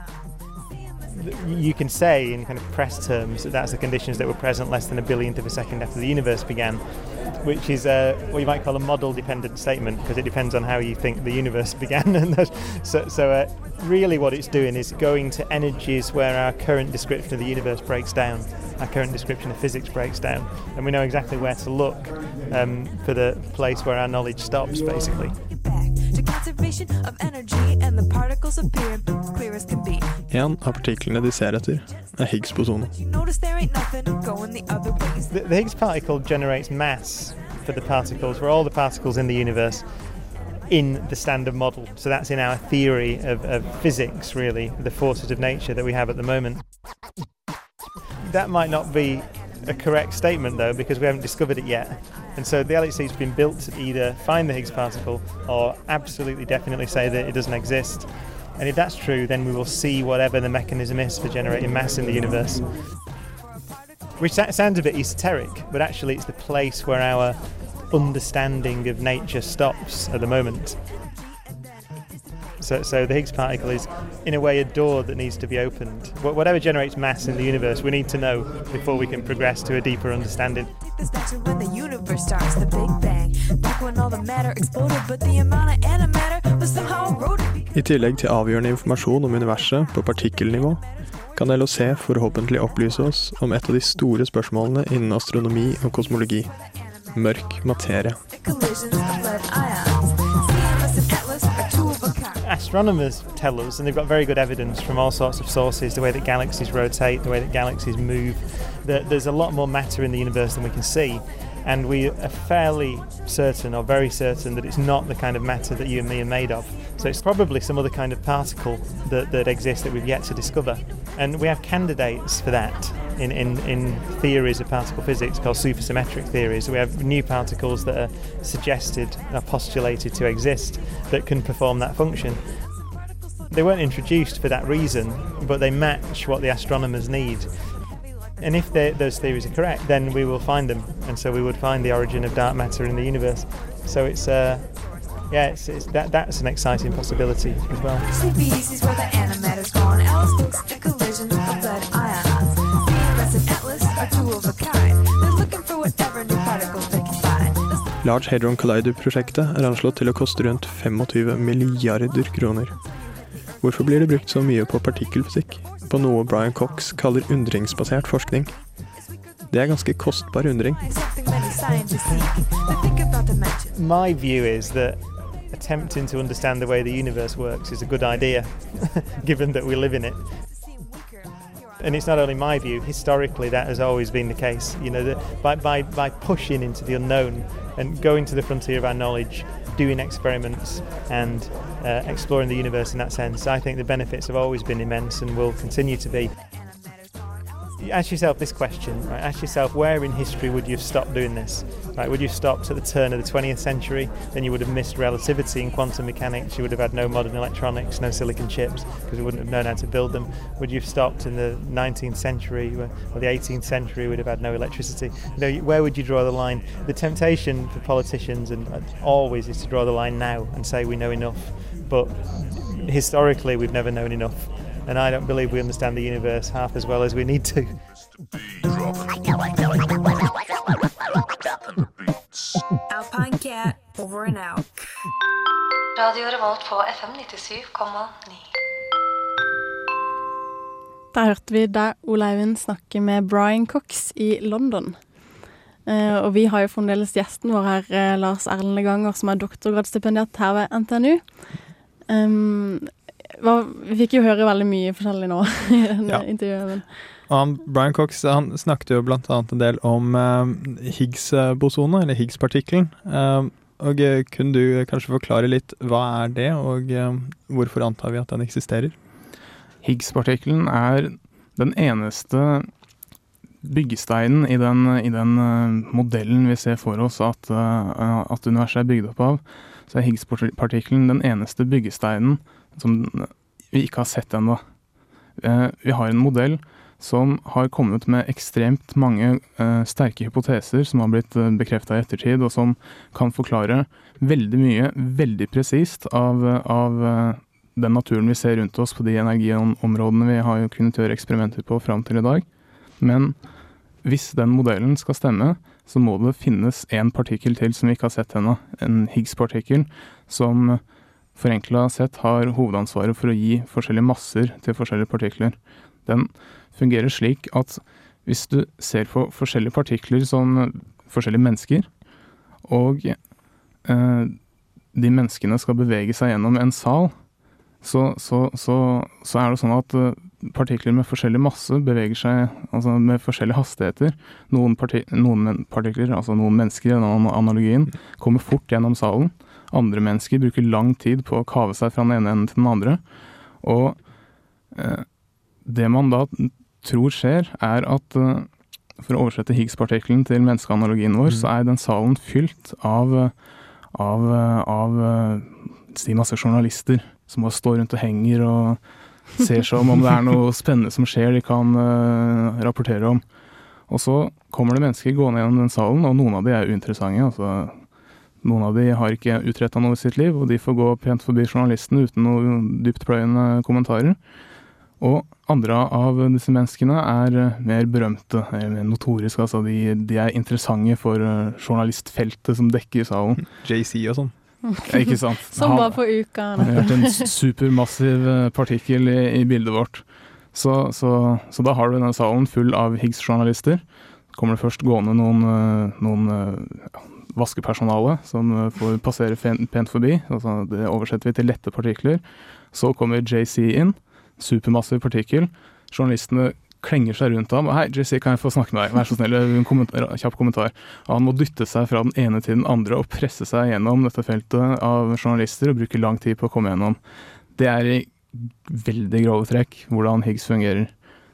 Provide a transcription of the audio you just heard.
You can say in kind of press terms that that's the conditions that were present less than a billionth of a second after the universe began, which is uh, what you might call a model dependent statement because it depends on how you think the universe began. and so, so uh, really, what it's doing is going to energies where our current description of the universe breaks down, our current description of physics breaks down, and we know exactly where to look um, for the place where our knowledge stops, basically. To conservation of energy and the particles appear clear as can be. En av partiklene de ser etter, er Higgs-bosonen. Notice there ain't nothing going the. The, the Higgs particle generates mass for the particles, for all the particles in the universe, in the standard model. So that's in our theory of, of physics, really, the forces of nature that we have at the moment. That might not be a correct statement, though, because we haven't discovered it yet. And so the LHC's been built to either find the Higgs particle or absolutely definitely say that it doesn't exist. And if that's true, then we will see whatever the mechanism is for generating mass in the universe. Which sounds a bit esoteric, but actually it's the place where our understanding of nature stops at the moment. So, so the Higgs particle is, in a way, a door that needs to be opened. Wh- Whatever generates mass in the universe, we need to know before we can progress to a deeper understanding. This back when the universe starts, the Big Bang. Back when all the matter exploded, but the amount of antimatter was somehow eroded. I tillegg til avgjørende informasjon om universet på partikkelnivå, kan LHC forhåpentlig opplyse oss om et av de store spørsmålene innen astronomi og kosmologi mørk materie. Astronomers tell us, and they've got very good evidence from all sorts of sources, the way that galaxies rotate, the way that galaxies move, that there's a lot more matter in the universe than we can see. And we are fairly certain, or very certain, that it's not the kind of matter that you and me are made of. So it's probably some other kind of particle that, that exists that we've yet to discover. And we have candidates for that in, in, in theories of particle physics called supersymmetric theories. We have new particles that are suggested, are postulated to exist, that can perform that function. They weren't introduced for that reason, but they match what the astronomers need. And if they- those theories are correct, then we will find them, and so we would find the origin of dark matter in the universe. So it's, uh, yeah, it's, it's that that's an exciting possibility as well. CBS is where the antimatter's gone. Alice looks at collisions of lead ions. CMS and Atlas are two of a kind. They're looking for whatever new particles they can find. Large Hadron Collider-prosjektet er anslått til å koste rundt 25 milliarder kroner. Hvorfor blir det brukt så mye på partikkelfysikk? På noe Brian Cox kaller undringsbasert forskning? Det er ganske kostbar undring. My view is that attempting to understand the way the universe works is a good idea, given that we live in it. And it's not only my view, historically that has always been the case. You know, that by, by, by pushing into the unknown and going to the frontier of our knowledge, doing experiments and uh, exploring the universe in that sense, I think the benefits have always been immense and will continue to be. Ask yourself this question, right? Ask yourself where in history would you have stopped doing this? Right? Would you have stopped at the turn of the 20th century? Then you would have missed relativity and quantum mechanics. You would have had no modern electronics, no silicon chips, because we wouldn't have known how to build them. Would you have stopped in the 19th century or the 18th century? We'd have had no electricity. You know, where would you draw the line? The temptation for politicians and uh, always is to draw the line now and say we know enough. But historically, we've never known enough. And I don't believe we understand the universe half as well as we need to. Alpine Cat, over and out. Radio Revolt på FM 97,9. Da hørte vi deg, Ole Eivind, snakke med Brian Cox i London. Eh, og vi har jo fremdeles gjesten vår her, eh, Lars Erlend Leganger, som er doktorgradsstipendiat her ved NTNU. Um, vi fikk jo høre veldig mye forskjellig nå i denne Ja. intervjuet. Men, Og han, Brian Cox han snakket jo blant annet en del om eh, Higgs-bosone, eller Higgs-partikkelen. Eh, og eh, Kunne du kanskje forklare litt hva er det, og eh, hvorfor antar vi at den eksisterer? Higgs-partikkelen er den eneste byggesteinen i den, i den eh, modellen vi ser for oss at, eh, at universet er bygd opp av. Så er Higgs-partikkelen den eneste byggesteinen som vi ikke har sett ennå. Eh, Vi har en modell som har kommet med ekstremt mange eh, sterke hypoteser som har blitt uh, bekrefta i ettertid, og som kan forklare veldig mye, veldig presist, av, av eh, den naturen vi ser rundt oss på de energiområdene vi har kunnet gjøre eksperimenter på fram til i dag. Men hvis den modellen skal stemme, så må det finnes én partikkel til som vi ikke har sett ennå. En Higgs-partikkel som forenkla sett har hovedansvaret for å gi forskjellige masser til forskjellige partikler. Den fungerer slik at hvis du ser på forskjellige partikler som forskjellige mennesker, og eh, de menneskene skal bevege seg gjennom en sal, så, så, så, så er det sånn at eh, partikler med forskjellig masse beveger seg altså med forskjellige hastigheter. Noen, parti noen partikler, altså noen mennesker i denne analogien, kommer fort gjennom salen. Andre mennesker bruker lang tid på å kave seg fra den ene enden til den andre. Og eh, det man da tror skjer, er at eh, for å oversette Higgs-partikkelen til menneskeanalogien vår, så er den salen fylt av, av, av eh, si masse journalister som bare står rundt og henger og ser seg om om det er noe spennende som skjer de kan eh, rapportere om. Og så kommer det mennesker gående gjennom den salen, og noen av de er uinteressante. altså noen av de har ikke utretta noe i sitt liv, og de får gå pent forbi journalisten uten noen dyptpløyende kommentarer. Og andre av disse menneskene er eh, mer berømte, mer notoriske. Altså de, de er interessante for eh, journalistfeltet som dekker salen. JC og sånn. Ja, ikke sant? Som var på uka. Han har vært en supermassiv eh, partikkel i, i bildet vårt. Så, så, så da har du denne salen full av Higgs-journalister. Kommer det først gående noen, eh, noen eh, ja, vaskepersonale som eh, får passere pent forbi. Altså, det oversetter vi til lette partikler. Så kommer JC inn. Supermassiv partikkel. Journalistene klenger seg rundt ham. 'Hei, JC, kan jeg få snakke med deg?' Vær så snill, en kommentar, kjapp kommentar. Og han må dytte seg fra den ene til den andre og presse seg gjennom dette feltet av journalister og bruke lang tid på å komme gjennom. Det er i veldig grove trekk hvordan Higgs fungerer.